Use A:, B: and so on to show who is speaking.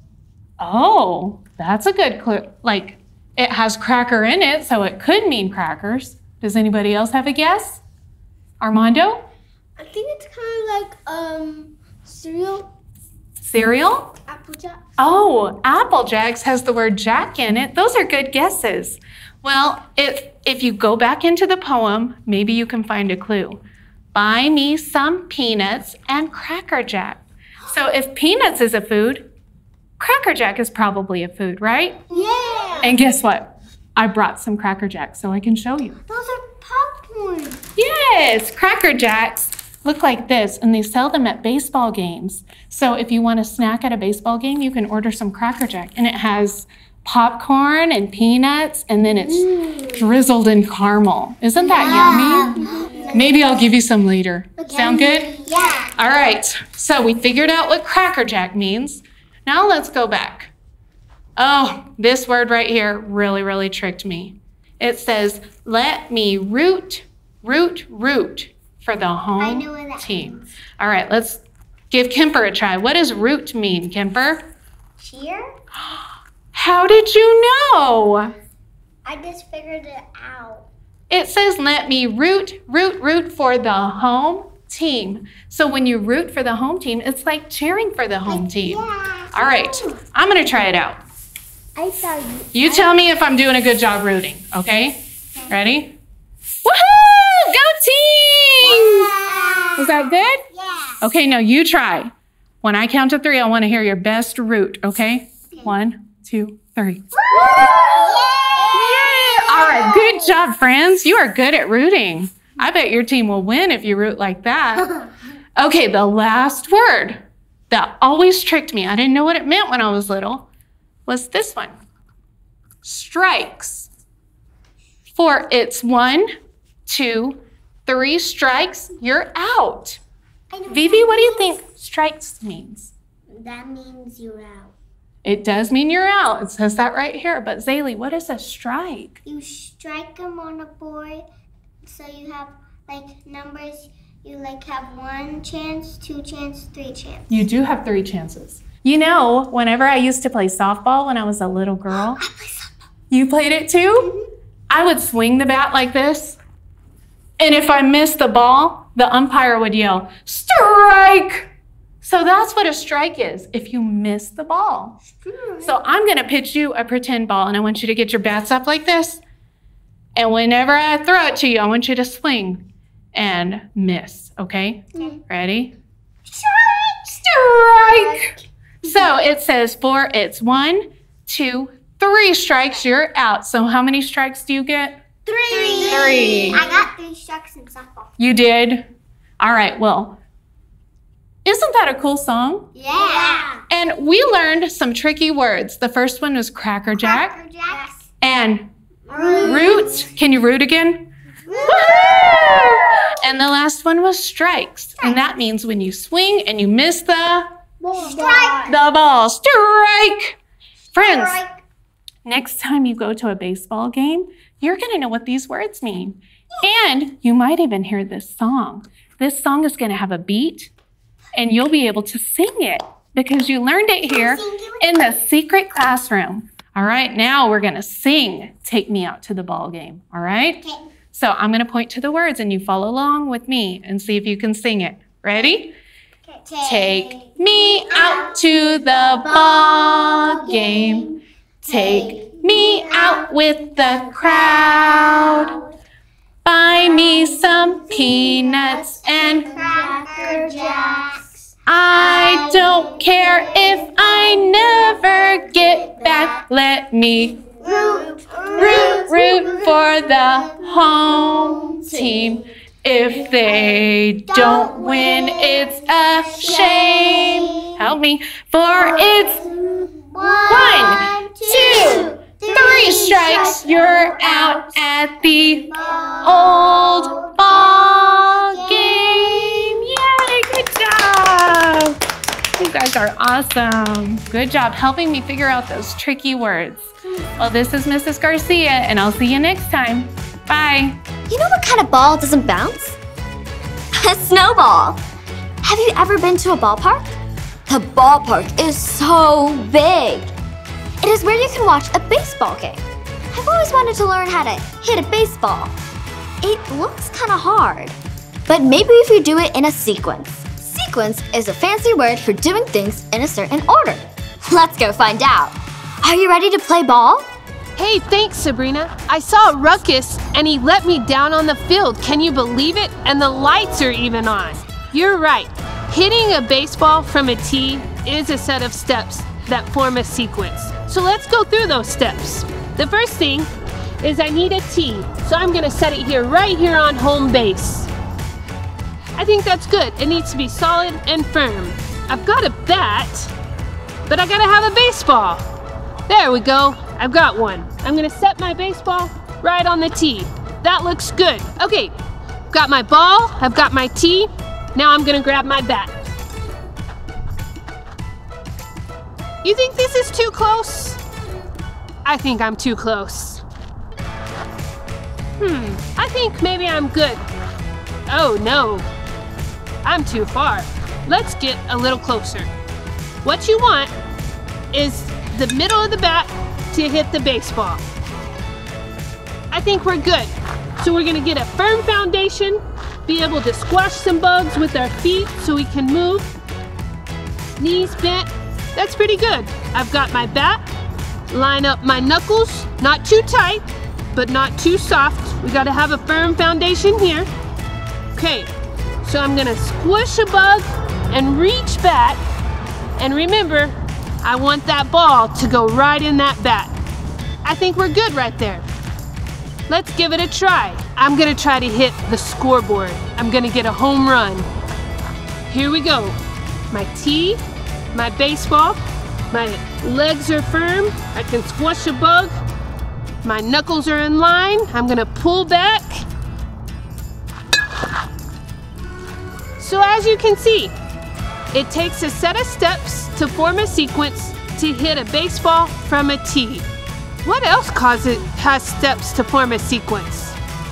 A: Oh, that's a good clue. Like, it has cracker in it, so it could mean crackers. Does anybody else have a guess? Armando?
B: I think it's kind of like um cereal.
A: Cereal?
B: Applejack.
A: Oh, Apple Jacks has the word jack in it. Those are good guesses. Well, if if you go back into the poem, maybe you can find a clue. Buy me some peanuts and Cracker Jack. So if peanuts is a food, Cracker Jack is probably a food, right?
B: Yeah.
A: And guess what? I brought some Cracker Jacks so I can show you.
B: Those are popcorn.
A: Yes, Cracker Jacks look like this, and they sell them at baseball games. So if you want a snack at a baseball game, you can order some Cracker Jack, and it has popcorn and peanuts, and then it's mm. drizzled in caramel. Isn't that yummy? Mm-hmm. Maybe I'll give you some later. Sound good?
B: Yeah.
A: All right, so we figured out what Cracker Jack means. Now let's go back. Oh, this word right here really, really tricked me. It says, let me root, root, root for the home
B: know what that
A: team. All right, let's give Kemper a try. What does root mean, Kemper?
B: Cheer.
A: How did you know?
B: I just figured it out.
A: It says, let me root, root, root for the home team. So when you root for the home team, it's like cheering for the home team.
B: Yeah.
A: All right, I'm gonna try it out.
B: I saw you.
A: You tell me if I'm doing a good job rooting, okay? Ready? Woohoo! Go team! Was that good?
B: Yeah.
A: Okay, now you try. When I count to three, I want to hear your best root, okay? One, two, three. All right, good job, friends. You are good at rooting. I bet your team will win if you root like that. Okay, the last word that always tricked me, I didn't know what it meant when I was little, was this one strikes. For it's one, two, three strikes, you're out. Vivi, what do you think strikes means?
B: That means you're out.
A: It does mean you're out. It says that right here. But Zaylee, what is a strike?
B: You strike them on a board, so you have like numbers. You like have one chance, two chance, three chance.
A: You do have three chances. You know, whenever I used to play softball when I was a little girl,
B: I play softball.
A: you played it too? Mm-hmm. I would swing the bat like this. And if I missed the ball, the umpire would yell, strike! So that's what a strike is if you miss the ball. Hmm. So I'm going to pitch you a pretend ball and I want you to get your bats up like this. And whenever I throw it to you, I want you to swing and miss, okay? Hmm. Ready? Strike! Strike! So it says for it's one, two, three strikes, you're out. So how many strikes do you get?
B: Three.
A: Three.
B: I got three strikes in softball.
A: You did? All right, well, isn't that a cool song?
B: Yeah.
A: And we learned some tricky words. The first one was Cracker Jack
B: Cracker Jacks.
A: and roots. Can you root again? Woohoo! And the last one was strikes. And that means when you swing and you miss the ball.
B: Strike.
A: the ball. Strike! Friends,
B: Strike.
A: next time you go to a baseball game, you're going to know what these words mean. And you might even hear this song. This song is going to have a beat, and you'll be able to sing it because you learned it here in the secret classroom. All right, now we're going to sing Take Me Out to the Ball Game. All right?
B: Okay.
A: So I'm going to point to the words, and you follow along with me and see if you can sing it. Ready? Take me out to the ball game. Take me out with the crowd. Buy me some peanuts and
B: Cracker Jacks.
A: I don't care if I never get back. Let me
B: Root.
A: root, root for the home team. If they don't win, it's a shame. Help me. For it's
B: One,
A: two, three strikes. You're out at the old ball game. Yay, good job. You guys are awesome. Good job helping me figure out those tricky words. Well, this is Mrs. Garcia, and I'll see you next time. Bye.
C: You know what kind of ball doesn't bounce? A snowball. Have you ever been to a ballpark? The ballpark is so big. It is where you can watch a baseball game. I've always wanted to learn how to hit a baseball. It looks kind of hard. But maybe if you do it in a sequence. Sequence is a fancy word for doing things in a certain order. Let's go find out. Are you ready to play ball?
D: Hey, thanks, Sabrina. I saw Ruckus and he let me down on the field. Can you believe it? And the lights are even on. You're right. Hitting a baseball from a tee is a set of steps that form a sequence. So let's go through those steps. The first thing is I need a tee. So I'm gonna set it here, right here on home base. I think that's good. It needs to be solid and firm. I've got a bat, but I gotta have a baseball. There we go. I've got one. I'm gonna set my baseball right on the tee. That looks good. Okay, got my ball, I've got my tee. Now I'm gonna grab my bat. You think this is too close? I think I'm too close. Hmm, I think maybe I'm good. Oh no, I'm too far. Let's get a little closer. What you want is the middle of the bat to hit the baseball. I think we're good. So we're gonna get a firm foundation, be able to squash some bugs with our feet so we can move. Knees bent, that's pretty good. I've got my bat, line up my knuckles, not too tight, but not too soft. We gotta have a firm foundation here. Okay, so I'm gonna squish a bug and reach back. And remember, I want that ball to go right in that bat. I think we're good right there. Let's give it a try. I'm gonna try to hit the scoreboard. I'm gonna get a home run. Here we go. My tee, my baseball, my legs are firm. I can squash a bug. My knuckles are in line. I'm gonna pull back. So as you can see, it takes a set of steps to form a sequence to hit a baseball from a tee. What else causes has steps to form a sequence?